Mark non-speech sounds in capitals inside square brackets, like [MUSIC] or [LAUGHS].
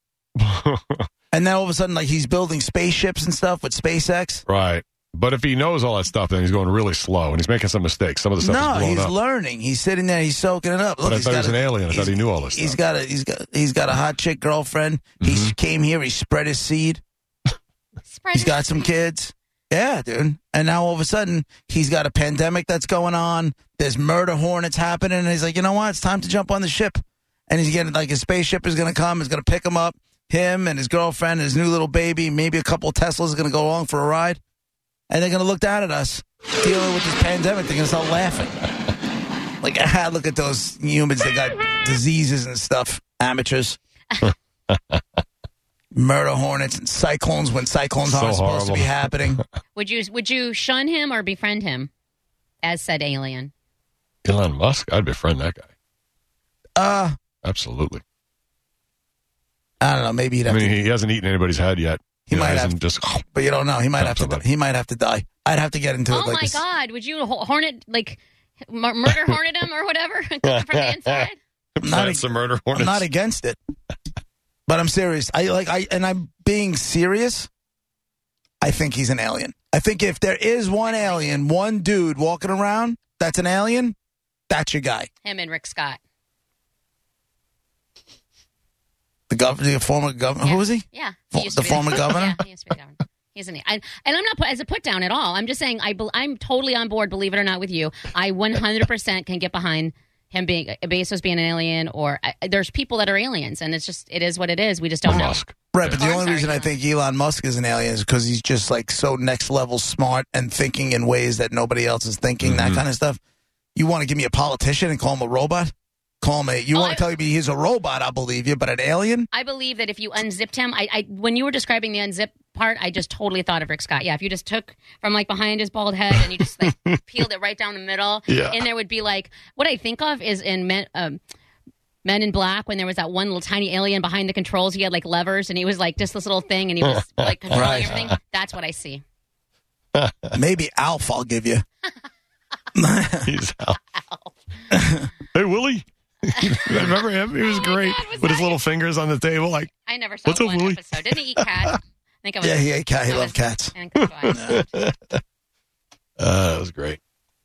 And then all of a sudden, like he's building spaceships and stuff with SpaceX. [LAUGHS] right. But if he knows all that stuff, then he's going really slow and he's making some mistakes. Some of the stuff No, is blown he's up. learning. He's sitting there. He's soaking it up. Look, but I he's thought he got was an a, alien. I thought he's- he knew all this he's stuff. got a he's got he's got a hot chick girlfriend. Mm-hmm. He came here. He spread his seed. Spread He's it. got some kids. Yeah, dude. And now all of a sudden, he's got a pandemic that's going on. There's murder hornets happening, and he's like, you know what? It's time to jump on the ship. And he's getting like his spaceship is going to come. It's going to pick him up. Him and his girlfriend, and his new little baby, maybe a couple Teslas are going to go along for a ride, and they're going to look down at us dealing with this pandemic. They're going to start laughing. Like, [LAUGHS] ah, look at those humans. They got diseases and stuff. Amateurs. [LAUGHS] Murder hornets and cyclones when cyclones So aren't supposed to be horrible. [LAUGHS] happening. Would you would you shun him or befriend him as said alien? Elon Musk, I'd befriend that guy. Uh, Absolutely. I don't know. Maybe he'd I have mean, to, he hasn't eaten anybody's head yet. He You know, might have hasn't just. [LAUGHS] but you don't know. He might Not have to. so bad. He might have to die. I'd have to get into it. Oh like my this. god, would you ho- hornet like m- murder hornet him or whatever [LAUGHS] from [LAUGHS] the inside? I'm not, Plants the murder I'm hornets. not against [LAUGHS] it, but I'm serious. I like. I and I'm being serious. I think he's an alien. I think if there is one alien, one dude walking around that's an alien, that's your guy. Him and Rick Scott. The governor, the former governor. Who is he? Yeah, Fo- the former governor? [LAUGHS] Yeah, he used to be the governor. He's an, I, and I'm not put, as a put down at all. I'm just saying I bel I'm totally on board. Believe it or not, with you, I 100 percent can get behind him being Bezos being an alien. Or I, there's people that are aliens, and it's just it is what it is. We just don't know. Musk. Right, but the Oh, I'm only sorry, reason I Elon. think Elon Musk is an alien is because he's just like so next level smart and thinking in ways that nobody else is thinking, that kind of stuff. You want to give me a politician and call him a robot? Call me. You Oh, want I- to tell me he's a robot? I believe you, but an alien? I believe that if you unzipped him, I, I when you were describing the unzip part, I just totally thought of Rick Scott. Yeah, if you just took from like behind his bald head and you just [LAUGHS] like peeled it right down the middle, Yeah. and there would be like what I think of is in men. Um, Men in Black, when there was that one little tiny alien behind the controls, he had like levers and he was like just this little thing and he [LAUGHS] was like controlling Right. everything. That's what I see. Maybe Alf. I'll give [LAUGHS] you. He's out. [LAUGHS] hey, Willie. Remember him? He was great Oh God, was with his that- little fingers on the table. Like, I never saw What's up, one Willie? episode. [LAUGHS] Didn't he eat cat? I think I was. Yeah, he ate cat. He I loved cats. I think that's why. uh, that was great.